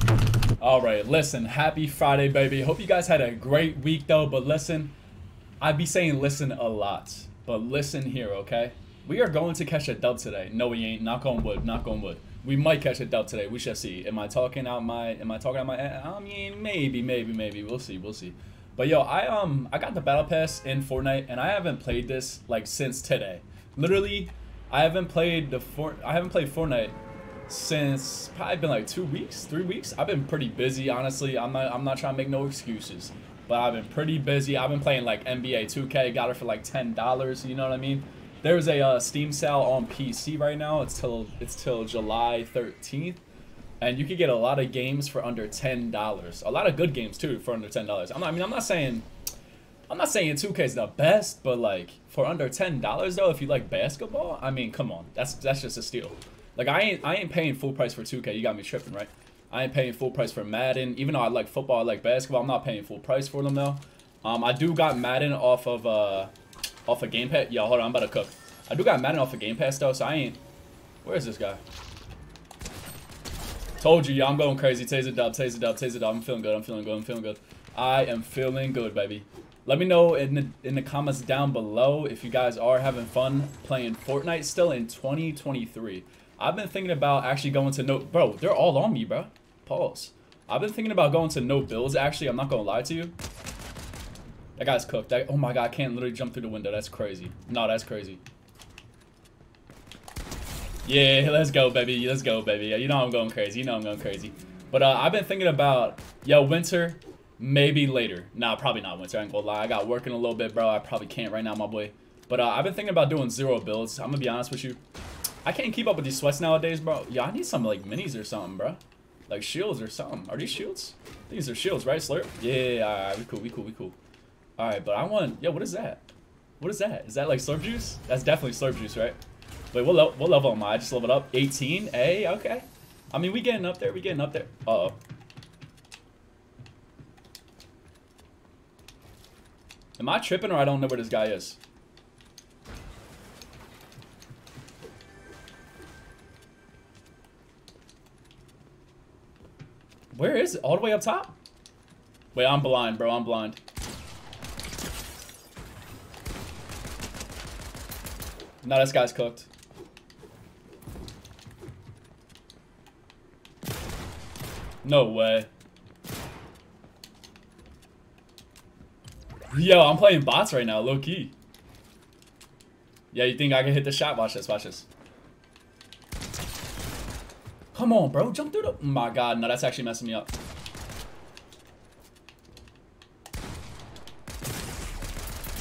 All right, listen, happy Friday, baby. Hope you guys had a great week, though. But listen, I'd be saying listen a lot, but listen here, okay? We are going to catch a dub today. No, we ain't. Knock on wood. Knock on wood. We might catch a dub today. We shall see. Am I talking out my? Am I talking out my? I mean, maybe, maybe, maybe. We'll see. We'll see. But yo, I um, I got the battle pass in Fortnite, and I haven't played this like since today. Literally, I haven't played the Fort. I haven't played Fortnite since probably been like two weeks, three weeks. I've been pretty busy, honestly. I'm not. I'm not trying to make no excuses but I've been pretty busy. I've been playing like NBA 2K, got it for like ten dollars. You know what I mean? There's a uh, Steam sale on PC right now. It's till it's till July 13th, and you can get a lot of games for under ten dollars. A lot of good games too for under ten dollars. I'm not. I mean, I'm not saying. I'm not saying 2K is the best, but like for under ten dollars though, if you like basketball, I mean, come on, that's that's just a steal. Like I ain't I ain't paying full price for 2K. You got me tripping, right? I ain't paying full price for Madden. Even though I like football, I like basketball, I'm not paying full price for them though. Um, I do got Madden off of uh, off of Game Pass. Yo, hold on, I'm about to cook. I do got Madden off of Game Pass though, so I ain't. Where is this guy? Told you, yeah, I'm going crazy. Taser dub, taser dub, taser dub. I'm feeling good. I'm feeling good. I'm feeling good. I am feeling good, baby. Let me know in the in the comments down below if you guys are having fun playing Fortnite still in 2023. I've been thinking about actually going to no, bro. They're all on me, bro. Pause. I've been thinking about going to no builds, actually. I'm not going to lie to you. That guy's cooked. That, oh my god, I can't literally jump through the window. That's crazy. No, that's crazy. Yeah, let's go, baby. Let's go, baby. You know I'm going crazy. You know I'm going crazy. But uh, I've been thinking about, yo, winter, maybe later. Nah, probably not winter. I ain't gonna lie. I got working a little bit, bro. I probably can't right now, my boy. But uh, I've been thinking about doing zero builds. I'm gonna be honest with you. I can't keep up with these sweats nowadays, bro. Yeah, I need some, like, minis or something, bro. Like shields or something. Are these shields? These are shields, right, Slurp? Yeah, alright, we cool, we cool, we cool. Alright, but I want... Yo, what is that? What is that? Is that like slurp juice? That's definitely slurp juice, right? Wait, what, le what level am I? I just leveled up. 18? A, okay. I mean, we getting up there. We getting up there. Uh-oh. Am I tripping or I don't know where this guy is? Where is it? All the way up top? Wait, I'm blind, bro. I'm blind. No, this guy's cooked. No way. Yo, I'm playing bots right now, low key. Yeah, you think I can hit the shot? Watch this, watch this. Come on, bro. Jump through the... Oh my god, no, that's actually messing me up.